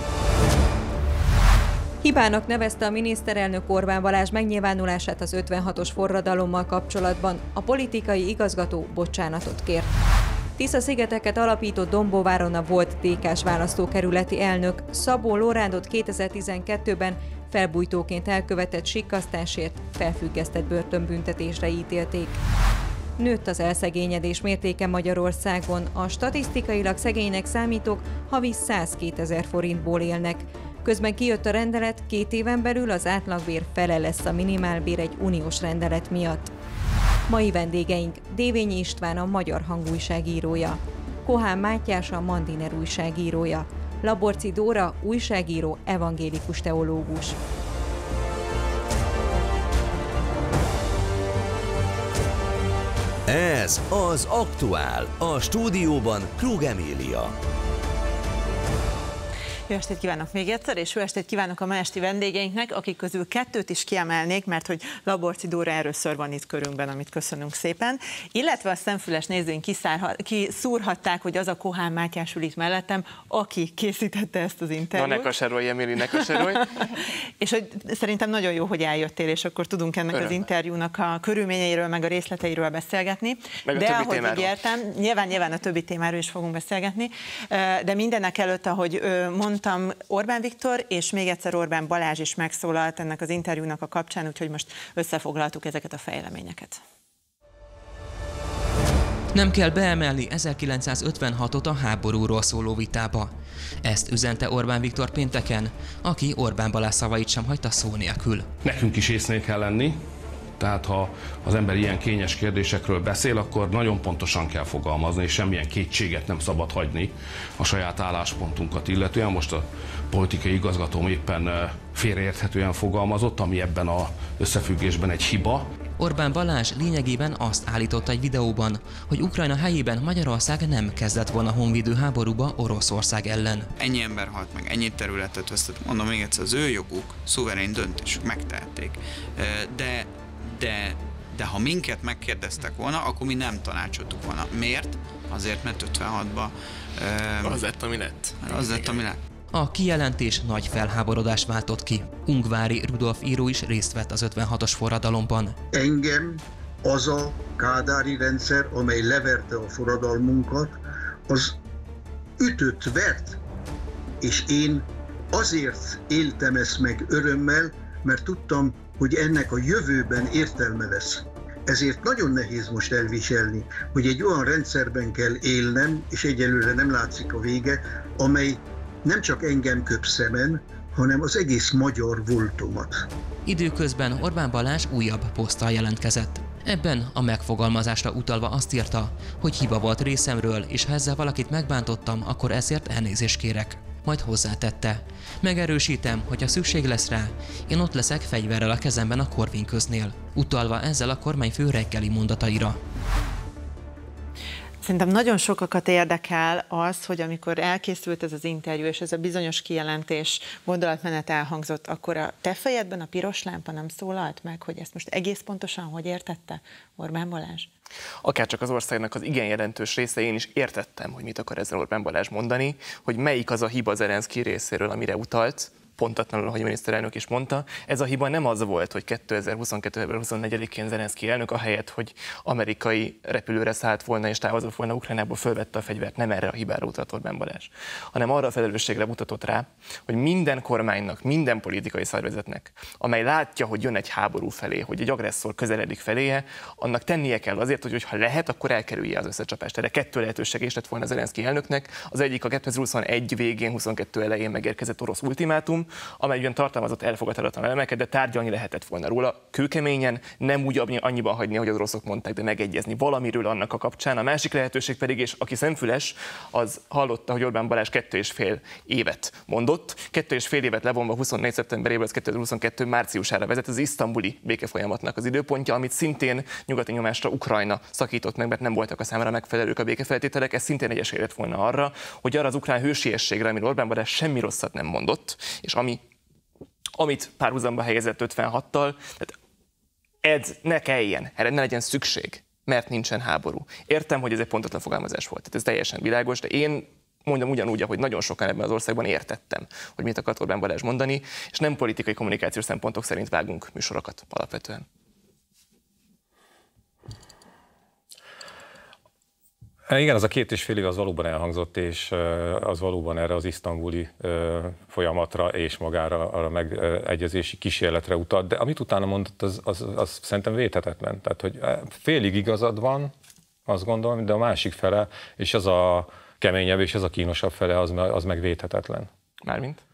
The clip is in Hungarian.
Hibának nevezte a miniszterelnök Orbán Balázs megnyilvánulását az 56-os forradalommal kapcsolatban. A politikai igazgató bocsánatot kért. Tisza szigeteket alapított Dombóváron a volt DK-s választókerületi elnök Szabó Lórándot 2012-ben felbújtóként elkövetett sikkasztásért felfüggesztett börtönbüntetésre ítélték. Nőtt az elszegényedés mértéke Magyarországon. A statisztikailag szegénynek számítók havi 102 ezer forintból élnek. Közben kijött a rendelet, két éven belül az átlagbér fele lesz a minimálbér egy uniós rendelet miatt. Mai vendégeink Dévényi István a Magyar Hangújságírója, Kohán Mátyás a Mandiner újságírója, Laborci Dóra újságíró, evangélikus teológus. Ez az Aktuál. A stúdióban Krug Emília. Jó estét kívánok még egyszer, és jó estét kívánok a ma esti vendégeinknek, akik közül kettőt is kiemelnék, mert hogy Laborci Dóra először van itt körünkben, amit köszönünk szépen. Illetve a szemfüles nézőink kiszúrhatták, hogy az a Kohán Mátyás ül itt mellettem, aki készítette ezt az interjút. Na ne kaserolj, Emili, ne kaserolj. és hogy szerintem nagyon jó, hogy eljöttél, és akkor tudunk ennek Öröm. az interjúnak a körülményeiről, meg a részleteiről beszélgetni. Meg de ahogy témáról. ígértem, nyilván, nyilván a többi témáról is fogunk beszélgetni, de mindenek előtt, ahogy mond mondtam, Orbán Viktor, és még egyszer Orbán Balázs is megszólalt ennek az interjúnak a kapcsán, úgyhogy most összefoglaltuk ezeket a fejleményeket. Nem kell beemelni 1956-ot a háborúról szóló vitába. Ezt üzente Orbán Viktor pénteken, aki Orbán Balázs szavait sem hagyta szó nélkül. Nekünk is észnél kell lenni, tehát ha az ember ilyen kényes kérdésekről beszél, akkor nagyon pontosan kell fogalmazni, és semmilyen kétséget nem szabad hagyni a saját álláspontunkat illetően. Most a politikai igazgatóm éppen félreérthetően fogalmazott, ami ebben az összefüggésben egy hiba. Orbán Balázs lényegében azt állította egy videóban, hogy Ukrajna helyében Magyarország nem kezdett volna honvédő háborúba Oroszország ellen. Ennyi ember halt meg, ennyi területet vesztett, mondom még egyszer, az ő joguk, szuverén döntésük, megtehették. De de, de ha minket megkérdeztek volna, akkor mi nem tanácsoltuk volna. Miért? Azért, mert 56-ban... Uh, az lett, ami lett. Az lett, ami lett. A kijelentés nagy felháborodást váltott ki. Ungvári Rudolf író is részt vett az 56-os forradalomban. Engem az a kádári rendszer, amely leverte a forradalmunkat, az ütött, vert, és én azért éltem ezt meg örömmel, mert tudtam, hogy ennek a jövőben értelme lesz. Ezért nagyon nehéz most elviselni, hogy egy olyan rendszerben kell élnem, és egyelőre nem látszik a vége, amely nem csak engem köp szemen, hanem az egész magyar voltomat. Időközben Orbán Balázs újabb poszttal jelentkezett. Ebben a megfogalmazásra utalva azt írta, hogy hiba volt részemről, és ha ezzel valakit megbántottam, akkor ezért elnézést kérek majd hozzátette. Megerősítem, hogy ha szükség lesz rá, én ott leszek fegyverrel a kezemben a Korvin köznél, utalva ezzel a kormányfő reggeli mondataira. Szerintem nagyon sokakat érdekel az, hogy amikor elkészült ez az interjú, és ez a bizonyos kijelentés, gondolatmenet elhangzott, akkor a te fejedben a piros lámpa nem szólalt meg, hogy ezt most egész pontosan hogy értette Orbán Balázs? Akár csak az országnak az igen jelentős része, én is értettem, hogy mit akar ezzel Orbán Balázs mondani, hogy melyik az a hiba Zelenszky részéről, amire utalt, pontatlanul, ahogy a miniszterelnök is mondta. Ez a hiba nem az volt, hogy 2022. 24-én Zelenszky elnök ahelyett, hogy amerikai repülőre szállt volna és távozott volna Ukrajnából, fölvette a fegyvert, nem erre a hibára utalt Orbán Balázs, hanem arra a felelősségre mutatott rá, hogy minden kormánynak, minden politikai szervezetnek, amely látja, hogy jön egy háború felé, hogy egy agresszor közeledik feléje, annak tennie kell azért, hogy ha lehet, akkor elkerülje az összecsapást. Erre kettő lehetőség is lett volna Zelenszky elnöknek. Az egyik a 2021 végén, 22 elején megérkezett orosz ultimátum, amelyben tartalmazott elfogadhatatlan elemeket, de tárgyalni lehetett volna róla. Kőkeményen nem úgy annyiban hagyni, hogy az oroszok mondták, de megegyezni valamiről annak a kapcsán. A másik lehetőség pedig, és aki szemfüles, az hallotta, hogy Orbán Balázs kettő és fél évet mondott. Kettő és fél évet levonva 24. szeptemberében, az 2022. márciusára vezet az isztambuli békefolyamatnak az időpontja, amit szintén nyugati nyomásra Ukrajna szakított meg, mert nem voltak a számára megfelelők a békefeltételek. Ez szintén egy esély lett volna arra, hogy arra az ukrán hősiességre, amiről Orbán Balázs semmi rosszat nem mondott, és ami, amit párhuzamba helyezett 56-tal, tehát ez ne kelljen, erre ne legyen szükség, mert nincsen háború. Értem, hogy ez egy pontatlan fogalmazás volt, tehát ez teljesen világos, de én mondom ugyanúgy, ahogy nagyon sokan ebben az országban értettem, hogy mit akart Orbán Balázs mondani, és nem politikai kommunikációs szempontok szerint vágunk műsorokat alapvetően. Igen, az a két és fél év az valóban elhangzott, és az valóban erre az isztambuli folyamatra és magára a megegyezési kísérletre utalt, de amit utána mondott, az, az, az szerintem védhetetlen. Tehát, hogy félig igazad van, azt gondolom, de a másik fele, és az a keményebb, és ez a kínosabb fele, az, az meg védhetetlen. Mármint?